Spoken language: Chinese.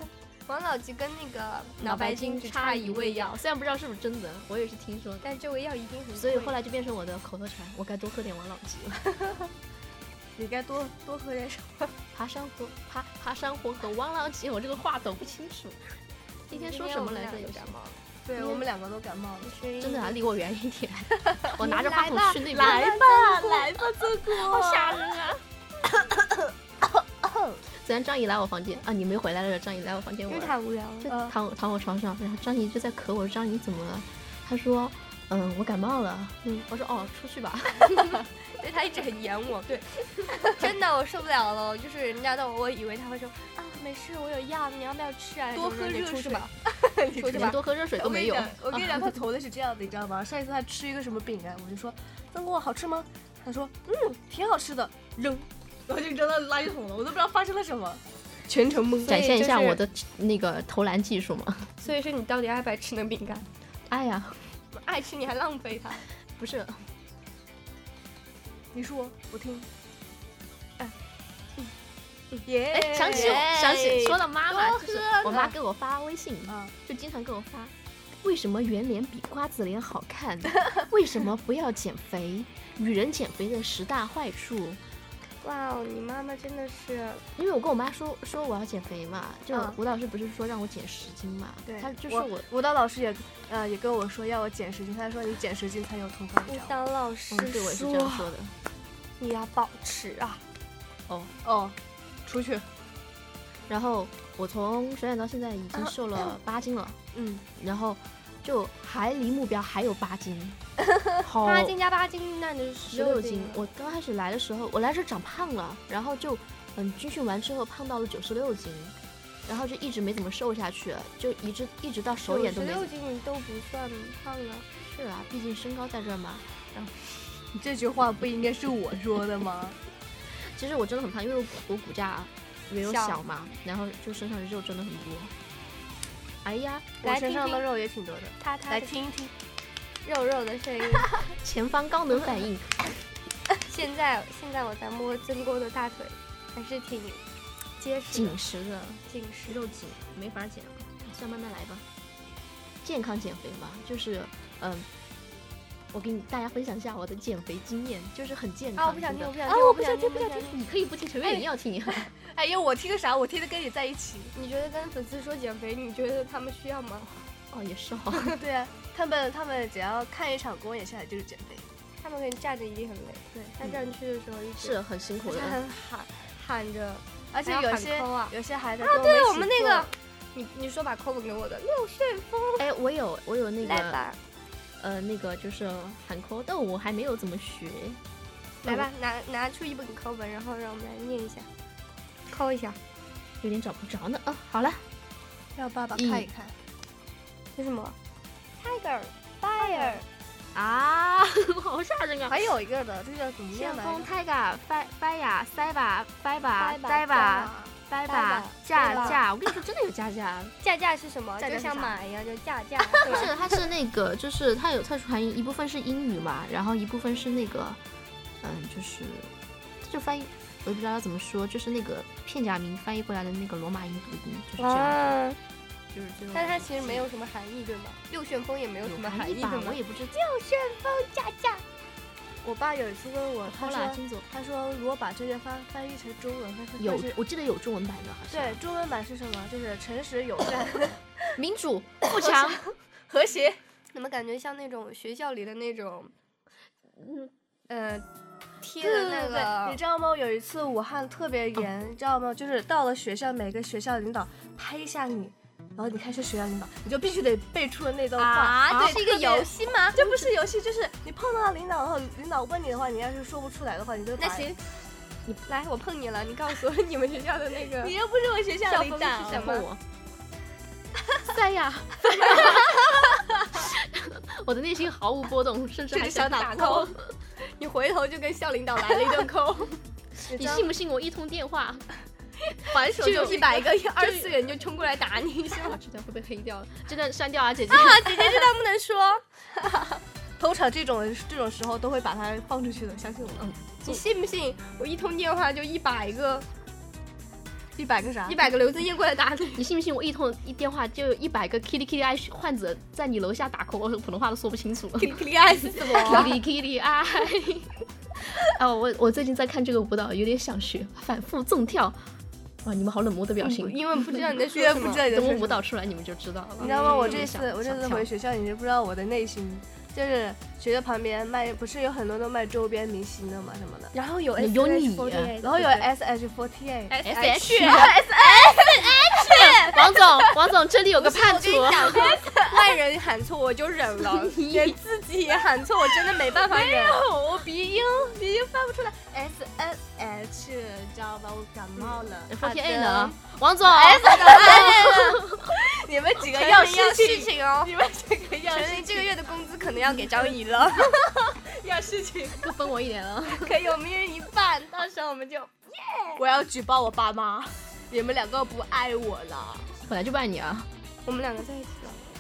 王老吉跟那个脑脑白金只差一味药，虽然不知道是不是真的，我也是听说的。但这味药一定很贵。所以后来就变成我的口头禅，我该多喝点王老吉了。你该多多喝点水。爬山活爬爬山活和王老吉，我这个话抖不清楚。今天说什么来着？有有点感冒了。对我们两个都感冒了。真的啊，离我远一点。我拿着话筒去那边。来吧，来吧，曾国。人啊！昨天张姨来我房间啊，你没回来了，张姨来我房间因玩为，呃太无聊了。嗯就躺我躺我床上，然后张姨就在咳我说张姨怎么了？她说，嗯，我感冒了。嗯，我说哦，出去吧。对他一直很严我，对， 真的我受不了了，就是人家都我以为他会说啊没事，我有药，你要不要吃啊？多什么喝的热出去水 吧，你出去连吧。多喝热水都没有。 我跟你啊讲，他从来是这样的，你知道吗？上一次他吃一个什么饼干，啊我就说：“曾国好吃吗？”他说：“嗯，挺好吃的。”扔，然后就扔到垃圾桶了，我都不知道发生了什么。全程懵展现一下我的那个投篮技术嘛。所以说你到底爱不爱吃那饼干？哎呀，爱吃你还浪费它。不是，哎嗯你说，我听。耶、哎，想起我，想起说到妈妈，啊多就是喝我妈呢给我发微信，啊，就经常给我发，为什么圆脸比瓜子脸好看？ 为什么不要减肥？女人减肥的十大坏处。哇哦，你妈妈真的是因为我跟我妈说说我要减肥嘛，就嗯舞蹈老师不是说让我减十斤嘛，对，她就说哎我我舞蹈老师也呃也跟我说要我减十斤，他说你减十斤才有图高舞蹈照。老师嗯，对我也是这样说的。你要保持啊，哦，出去，然后我从学院到现在已经瘦 了八斤了，嗯，然后就还离目标还有八斤， 好八斤加八斤，那你就哦十十六斤斤。了。我刚开始来的时候，我来这长胖了，然后就嗯军训完之后胖到了九十六斤，然后就一直没怎么瘦下去，就一直一直到首演都十没怎么。六斤你都不算胖啊，是啊，毕竟身高在这儿嘛。你这句话不应该是我说的吗？其实我真的很胖，因为我我骨架也有小小嘛，然后就身上的肉真的很多。哎呀，我来身听上的听肉也挺多的，他他来的听一听。肉肉的声音。前方高能反应，现在现在我在摸曾哥的大腿，还是挺结实的紧实的紧实。肉紧，没法减了，算慢慢来吧。健康减肥嘛，就是嗯。我给你大家分享一下我的减肥经验，就是很健康。啊，我不想真听，的我不想啊听，我不不想听，不想听，我不想听。听。你可以不听，陈悦也要听。哎呀，我听个啥？我听的跟你在一起。你觉得跟粉丝说减肥，你觉得他们需要吗？哦，也是哦。 对啊，他们他们只要看一场公演下来就是减肥。他们跟你站着一定很累。对，他站去的时候一直 是很辛苦而且的。很喊喊着。而且还要有喊些、抠啊有些孩子啊，对我们们一起那做个，你你说把扣子给我的六旋风哎，我有我有那来个吧，呃那个就是喊扣，但我还没有怎么学。来吧，拿拿出一本课本，然后让我们来念一下，扣一下。有点找不着呢。哦，好了，让爸爸嗯看一看。这是什么？Tiger Fire，啊，好吓人啊！还有一个的，这个怎么念旋来风着？泰嘎掰掰呀塞吧掰吧呆呆吧，掰吧掰架吧架，我跟你说真的有架 架，架架是什么？架架就是像啥马一样，就架 架，不对吧？是它是那个就是它有特殊含义，一部分是英语嘛，然后一部分是那个嗯就是就翻译我也不知道要怎么说，就是那个片假名翻译过来的那个罗马音读音就是这样，啊，就是这种。但它其实没有什么含义，对吗？六旋风也没有什么含义，义对吧吗？？我也不知道。六旋风架架，我爸有一次问我，他好啦，说金总他说如果把这些翻翻译成中文，他说有但是我记得有中文版的，好像对中文版是什么？就是诚实友善 民主富强。和谐。怎么感觉像那种学校里的那种，嗯呃，贴对的对那对对，你个知道吗？有一次武汉特别严，你知道吗？就是到了学校，每个学校领导拍一下你，然后你看是学校领导，你就必须得背出了那段话。对啊这是一个特别游戏吗？哎这不是游戏，就是你碰到领导，然后领导问你的话，你要是说不出来的话，你就那把行，你来，我碰你了，你告诉我你们学校的那个 你又不是我学校校领风导是，什然么后 我，塞呀！ 我的内心毫无波动，甚至这还就想打打 call，你 回头就跟校领导来了一顿 call，你信不信我一通电话？还手就有就一百 个 二次元就冲过来打你， 是我吗？知道啊会被黑掉了，这段删掉啊，姐姐。姐姐这段不能说，通常这种这种时候都会把它放出去的，相信我。 你信不信？我一通电话就一百个一百个啥？一百个刘子燕过来打你，你信不信我一通一电话就有一百个 kitty kitty 爱患者在你楼下打 call，我普通话都说不清楚了。你你爱死 我！ kitty kitty 爱。哦，我我最近在看这个舞蹈，有点想学，反复纵跳。哇，你们好冷漠的表情。因为不知道你在说因为什不么知。道你在等我说舞什么。蹈出来，你们就知道了。你知道吗？我这嗯次想我这次想跳回学校，你就不知道我的内心，就是学校旁边卖，不是有很多都卖周边明星的嘛什么的，然后有有你 SH48 然后有 S H forty eight， S SH H 啊 S H，王 总，王总，这里有个叛徒。外人喊错我就忍了，连自己也喊错，我真的没办法忍。 我鼻音鼻音发不出来，S N H，你知道吧？我感冒了。 F T A 好的嗯呢？？啊王总，你们几个要要事事情情，哦，你们几个要陈事琳这情，个月的工资可能要给张 怡了，要事情，不分我一啊点了。可以我们一人一半，到时候我们就我要举报我爸妈，你们两个不爱我了。本来就不爱你啊，我们两个在一起了。